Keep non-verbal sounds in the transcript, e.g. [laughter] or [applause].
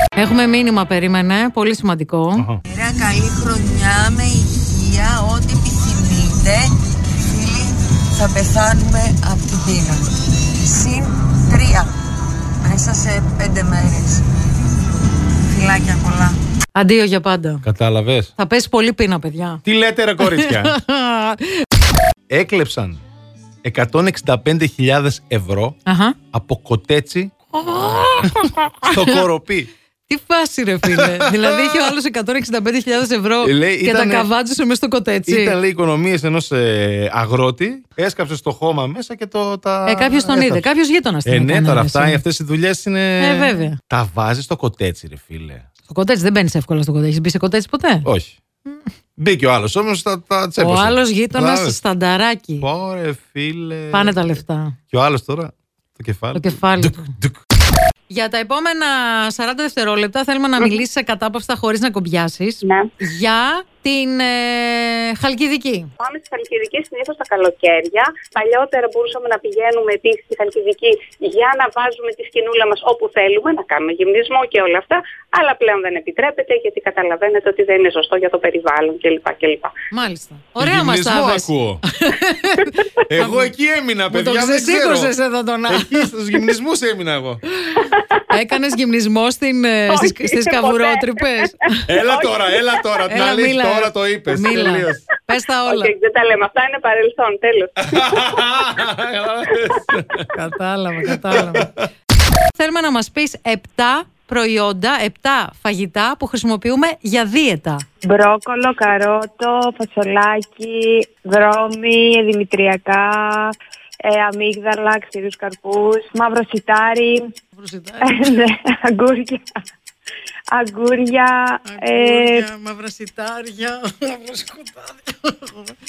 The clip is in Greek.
Έχουμε μήνυμα, περίμενε. Πολύ σημαντικό. Καλημέρα, καλή χρονιά με υγεία, ό,τι επιθυμείτε. Φίλοι, θα πεθάνουμε από την πείνα. Συν τρία, μέσα σε πέντε μέρες. Φιλάκια πολλά. Αντίο για πάντα. Κατάλαβε. Θα πέσει πολύ πείνα, [laughs] παιδιά. Τι λέτε, ρε [laughs] κορίτσια. Έκλεψαν 165.000 ευρώ Αχα. από κοτέτσι [laughs] στο κοροπή. Τι φάση ρε [laughs] φίλε. δηλαδή είχε ο άλλος 165.000 ευρώ Ε, λέει, και ήτανε- τα καβάτζησε μέσα στο κοτέτσι. Ήταν λέει οικονομίε ενό ε, αγρότη, έσκαψε στο χώμα μέσα και το. Τα... Ε, κάποιος τον έκαψε. είδε, κάποιος γείτονας την Ε, ναι, έκανε, τώρα ρε, αυτά, εσύ. αυτέ οι δουλειέ είναι. Ε, βέβαια. Τα βάζει στο κοτέτσι, ρε φίλε. Στο κοτέτσι δεν μπαίνει εύκολα στο κοτέτσι. Μπει σε κοτέτσι ποτέ. Όχι. Μπήκε ο άλλο όμω, τα, τα Ο τσέπωσε. άλλο γείτονα Κατάλαβες. στανταράκι. Πόρε, φίλε. Πάνε τα λεφτά. Και ο άλλο τώρα, το κεφάλι. Το κεφάλι Ντουκ, του. ντουκ. Για τα επόμενα 40 δευτερόλεπτα θέλουμε να μιλήσει ακατάπαυστα χωρί να κομπιάσει Ναι. για την ε, Χαλκιδική. Πάμε στη Χαλκιδική συνήθω τα καλοκαίρια. Παλιότερα μπορούσαμε να πηγαίνουμε επίση στη Χαλκιδική για να βάζουμε τη σκηνούλα μα όπου θέλουμε, να κάνουμε γυμνισμό και όλα αυτά. Αλλά πλέον δεν επιτρέπεται γιατί καταλαβαίνετε ότι δεν είναι ζωστό για το περιβάλλον κλπ. κλπ. Μάλιστα. Ωραία μα Γυμνισμό τα [laughs] ακούω. εγώ εκεί έμεινα, Μου το παιδιά. δεν ξέρω. ξεσήκωσε εδώ τον Εκεί στου γυμνισμού έμεινα εγώ. Ε- Έκανε γυμνισμό στην, ε, Όχι, στι ποτέ. καβουρότρυπε. Έλα τώρα, έλα τώρα. Την Έλα, αλήθεια, μίλα. ε. τώρα το είπε. Μίλα. [laughs] Πε τα όλα. Okay, δεν τα λέμε. Αυτά είναι παρελθόν. Τέλο. [laughs] Κατάλαβα, κατάλαβα. Θέλουμε να μας πεις 7 προϊόντα, 7 φαγητά που χρησιμοποιούμε για δίαιτα. Μπρόκολο, καρότο, φασολάκι, δρόμι, δημητριακά, ε, αμύγδαλα, ξηρούς καρπούς, μαύρο σιτάρι, ναι, [laughs] αγκούρια, αγκούρια, ε, μαύρα σιτάρια, μαύρα σκοτάδια.